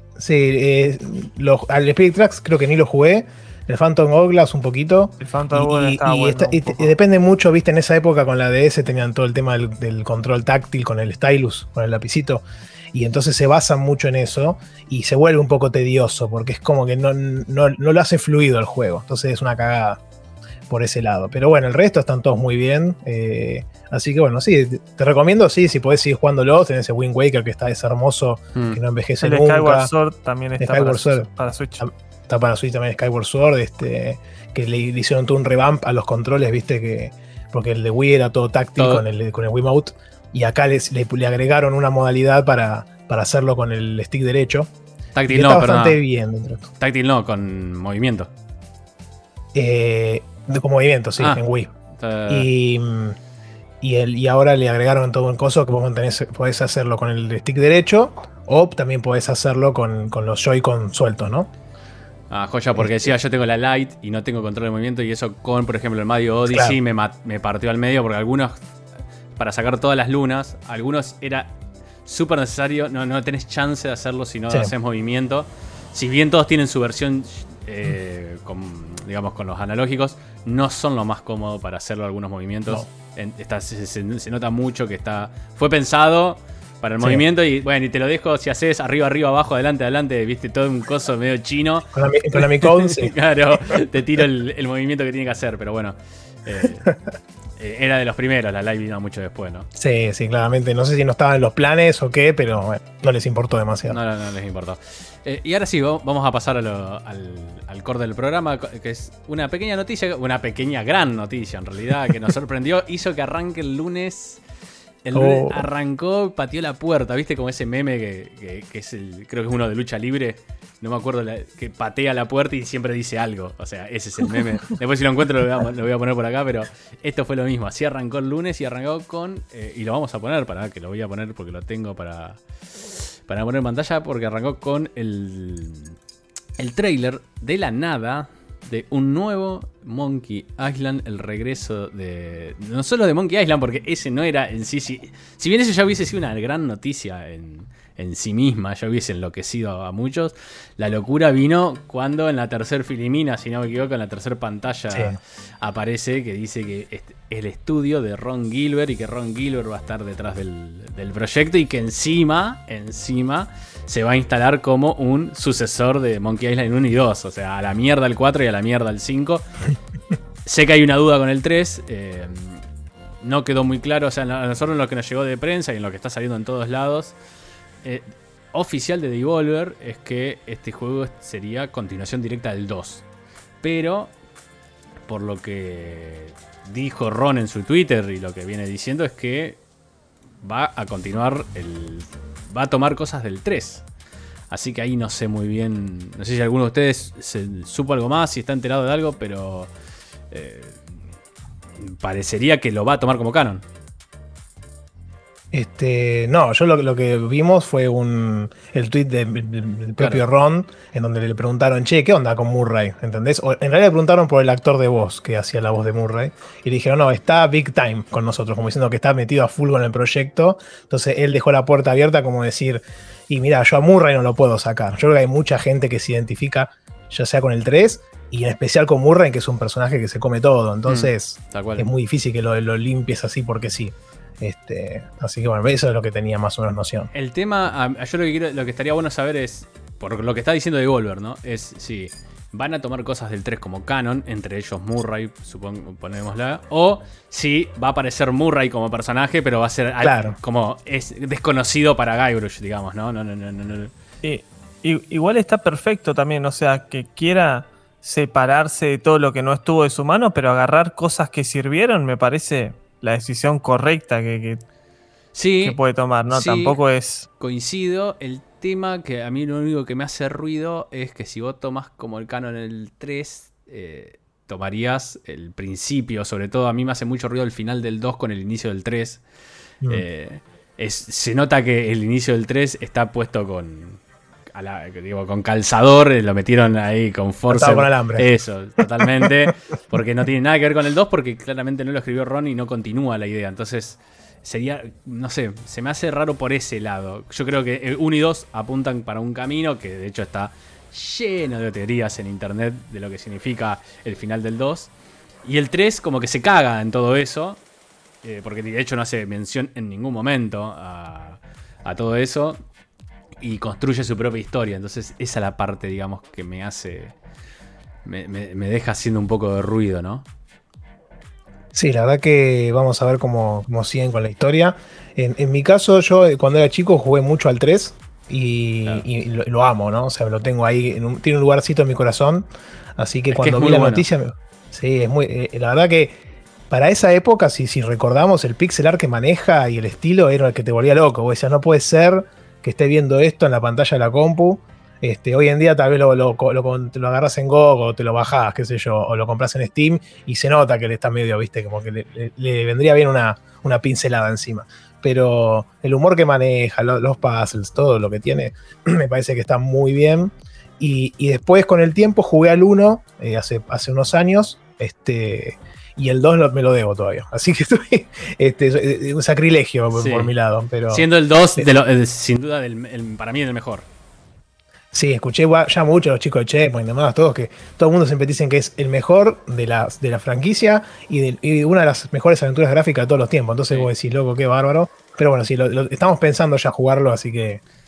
Sí, eh, los- al Spirit Tracks creo que ni lo jugué. El Phantom Hourglass un poquito. El Phantom Hourglass y- y bueno. está- y- poco. y depende mucho, viste, en esa época con la DS tenían todo el tema del, del control táctil con el stylus, con el lapicito. Y entonces se basan mucho en eso y se vuelve un poco tedioso porque es como que no, no, no lo hace fluido el juego. Entonces es una cagada por ese lado. Pero bueno, el resto están todos muy bien. eh, así que bueno, sí, te, recomiendo, sí, si podés seguir jugándolo. Tenés el Wind Waker que está es hermoso, Mm. que no envejece el nunca. Skyward Sword también está Skyward para, Sword. para Switch. Está para Switch también Skyward Sword, este, que le le hicieron todo un revamp a los controles, viste que. Porque el de Wii era todo táctil Todo. con el con el Wiimote. Y acá les, le, le agregaron una modalidad para, para hacerlo con el stick derecho. Táctil no, está bastante bien dentro. Táctil no, con movimiento. Eh, con movimiento, sí, Ah. en Wii. Está- Y, y, el, y ahora le agregaron todo un coso que vos podés hacerlo con el stick derecho o también podés hacerlo con, con los Joy-Con sueltos, ¿no? Ah, joya, porque decía yo tengo la Light y no tengo control de movimiento y eso con, por ejemplo, el Mario Odyssey Claro. me, me partió al medio porque algunos, para sacar todas las lunas, algunos era súper necesario, no, no tenés chance de hacerlo si no Sí. haces movimiento. Si bien todos tienen su versión, eh, con, digamos, con los analógicos, no son lo más cómodo para hacerlo algunos movimientos. En- está- se, se- se nota mucho que está fue pensado para el Sí. movimiento y bueno, y te lo dejo si haces arriba, arriba, abajo, adelante, adelante, viste todo un coso medio chino. Con la, con la sí. claro, te tiro el, el movimiento que tiene que hacer, pero bueno. eh, era de los primeros, la live vino mucho después, ¿no? Sí, sí, claramente. No sé si no estaban en los planes o qué, pero bueno, no les importó demasiado. No, no, no les importó. Eh, y ahora sí, va- vamos a pasar a lo- al, al core del programa, que es una pequeña noticia, una pequeña gran noticia en realidad, que nos sorprendió, hizo que arranque el lunes. El lunes Oh. arrancó, pateó la puerta, ¿viste? Como ese meme que, que- que es el, creo que es uno de lucha libre, no me acuerdo, la- que patea la puerta y siempre dice algo. O sea, ese es el meme. Después si lo encuentro lo voy a, lo voy a poner por acá, pero esto fue lo mismo. Así arrancó el lunes y arrancó con, eh, y lo vamos a poner, para que lo voy a poner porque lo tengo para, para poner en pantalla porque arrancó con el, el trailer de la nada de un nuevo Monkey Island, el regreso de... No solo de Monkey Island, porque ese no era en sí... sí si bien eso ya hubiese sido una gran noticia en, en sí misma, ya hubiese enloquecido a muchos, la locura vino cuando en la tercer filimina, si no me equivoco, en la tercera pantalla Sí. aparece que dice que es el estudio de Ron Gilbert y que Ron Gilbert va a estar detrás del, del proyecto y que encima, encima, se va a instalar como un sucesor de Monkey Island 1 y 2. O sea, a la mierda el 4 y a la mierda el 5. sé que hay una duda con el 3. eh, no quedó muy claro. O sea, a nosotros en lo que nos llegó de prensa y en lo que está saliendo en todos lados. Eh, oficial de Devolver es que este juego sería continuación directa del 2. Pero, por lo que dijo Ron en su Twitter y lo que viene diciendo es que va a continuar el. va a tomar cosas del 3. Así que ahí no sé muy bien. No sé si alguno de ustedes supo algo más, si está enterado de algo, pero. eh, parecería que lo va a tomar como canon. Este, no, yo lo, lo que vimos fue un el tweet de- del del propio Ron, en donde le preguntaron, che, ¿qué onda con Murray? ¿Entendés? O, en realidad le preguntaron por el actor de voz que hacía la voz de Murray. Y le dijeron, no, está big time con nosotros, como diciendo que está metido a full con el proyecto. Entonces él dejó la puerta abierta, como decir, y mira, yo a Murray no lo puedo sacar. Yo creo que hay mucha gente que se identifica, ya sea con el 3, y en especial con Murray, que es un personaje que se come todo. Entonces cual. es muy difícil que lo, lo limpies así porque sí. Este, así que bueno, eso es lo que tenía más o menos noción. El tema, yo lo que quiero, lo que estaría bueno saber es, por lo que está diciendo Devolver, ¿no? Es si van a tomar cosas del 3 como canon, entre ellos Murray, supongo, ponémosla, o si va a aparecer Murray como personaje, pero va a ser al- Claro. como es desconocido para Guybrush, digamos, ¿no? No, no, no, no, no. Y- y- igual está perfecto también, o sea, que quiera separarse de todo lo que no estuvo de su mano, pero agarrar cosas que sirvieron me parece la decisión correcta que, que- Sí, que puede tomar, ¿no? sí. Tampoco es... coincido. El tema que a mí lo único que me hace ruido es que si vos tomas como el canon el 3, eh, tomarías el principio, sobre todo a mí me hace mucho ruido el final del 2 con el inicio del 3. Mm. Eh, es- se nota que el inicio del 3 está puesto con, a la- digo, con calzador, eh, lo metieron ahí con fuerza. Con alambre. Eso, totalmente. porque no tiene nada que ver con el 2 porque claramente no lo escribió Ron y no continúa la idea. Entonces sería, no sé, se me hace raro por ese lado. Yo creo que el 1 y 2 apuntan para un camino que de hecho está lleno de teorías en internet de lo que significa el final del 2. Y el 3 como que se caga en todo eso, eh, porque de hecho no hace mención en ningún momento a, a todo eso y construye su propia historia. Entonces esa es la parte, digamos, que me hace... Me, me- me deja haciendo un poco de ruido, ¿no? Sí, la verdad que vamos a ver cómo, cómo siguen con la historia. En, en mi caso, yo eh, cuando era chico jugué mucho al 3 y, Claro. y lo, lo amo, ¿no? O sea, lo tengo ahí, en un- tiene un lugarcito en mi corazón. Así que Es cuando vi la bueno. noticia, me- sí, es muy. eh, la verdad que para esa época, si, si recordamos, el pixel art que maneja y el estilo era el que te volvía loco. Vos decías, no puede ser que esté viendo esto en la pantalla de la compu. Este, hoy en día tal vez lo, lo, lo, agarras en GOG o te lo bajás, qué sé yo, o lo compras en Steam y se nota que le está medio, viste, como que le, vendría bien una, una, pincelada encima. Pero el humor que maneja, los puzzles, todo lo que tiene, me parece que está muy bien. Y, y después con el tiempo jugué al 1 eh, hace, hace unos años. Este, y el 2 me lo debo todavía. Así que estoy este, un sacrilegio por, mi lado. Pero, Siendo el 2, eh, sin duda, el, para mí el mejor. Sí, escuché ya mucho a los chicos de Checkpoint y demás, todos que todo el mundo siempre dicen que es el mejor de la, de la franquicia y, de, una de las mejores aventuras gráficas de todos los tiempos. Entonces vos decís, loco, qué bárbaro. Pero bueno, sí, lo, estamos pensando ya jugarlo, así que,